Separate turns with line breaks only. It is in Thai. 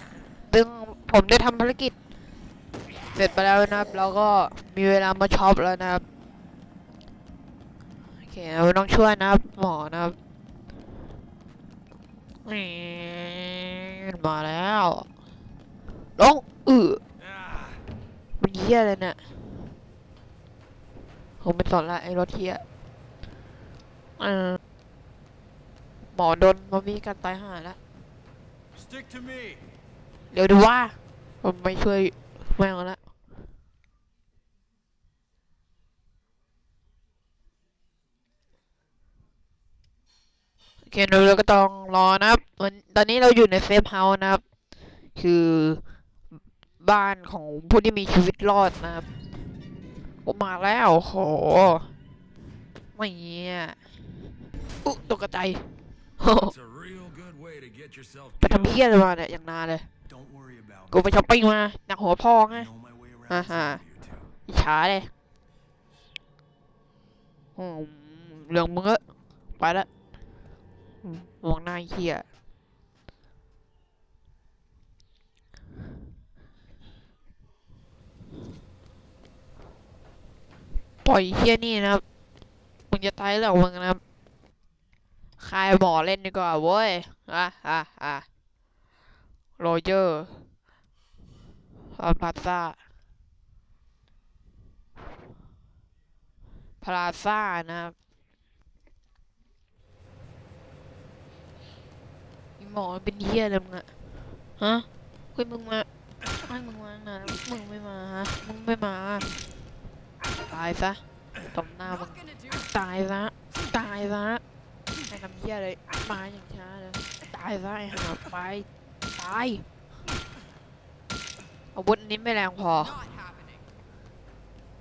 ซึ่งผมได้ทำภารกิจ เสร็จไปแล้วนะครับแล้วก็มีเวลามาช็อปแล้วนะครับ โอเคเราต้องช่วยนะครับ หมอนะครับมาแล้วลงอือมันเหี้ยเลยเนี่ยผมไม่สอนละไอ้รถเหี้ยเออ หมอโดนมามีการตายหาแล้ว
Stick to me.
เดี๋ยวดูว่าผมไม่ช่วยแม่งแล้วโอเคเราก็ต้องรอนะครับวันตอนนี้เราอยู่ในเซฟเฮาส์นะครับ คือบ้านของผู้ที่มีชีวิตรอดนะครับโอ้มาแล้วโหไม่เงี้ยอุ๊ตกใจ
It's a real good way to get yourself
ไปทำเพี้ยอะไรมาเนี่ยอย่างนานเลย
Don't worry about
กูไปช้อปปิ้งมาหนักหัวพองไง
I know my way around
Uh-huh.
some of you two.
อิจฉาเลยอืมเรื่องมึงอะไปละอืมมองหน้าไอ้เฮียปล่อยไอ้เฮียนี่นะครับมึงจะตายแล้วมึงนะครับ คายหมอเล่นดีกว่าเว้ย อะอะอะโรเจอร์อาพาซาพลาซ่านะครับหมอเป็นเฮียอะไรมึงอะฮะเฮ้ยมึงมาให้มึงมานะมึงไม่มาฮะ มึงไม่มา ตายซะตบหน้ามึง ตายซะ ตายซะ ไอ้ทำเฮียเลยมาอย่างช้าเลยตายซะไอ้ห่าไปตายอาวุธนี้ไม่แรงพอ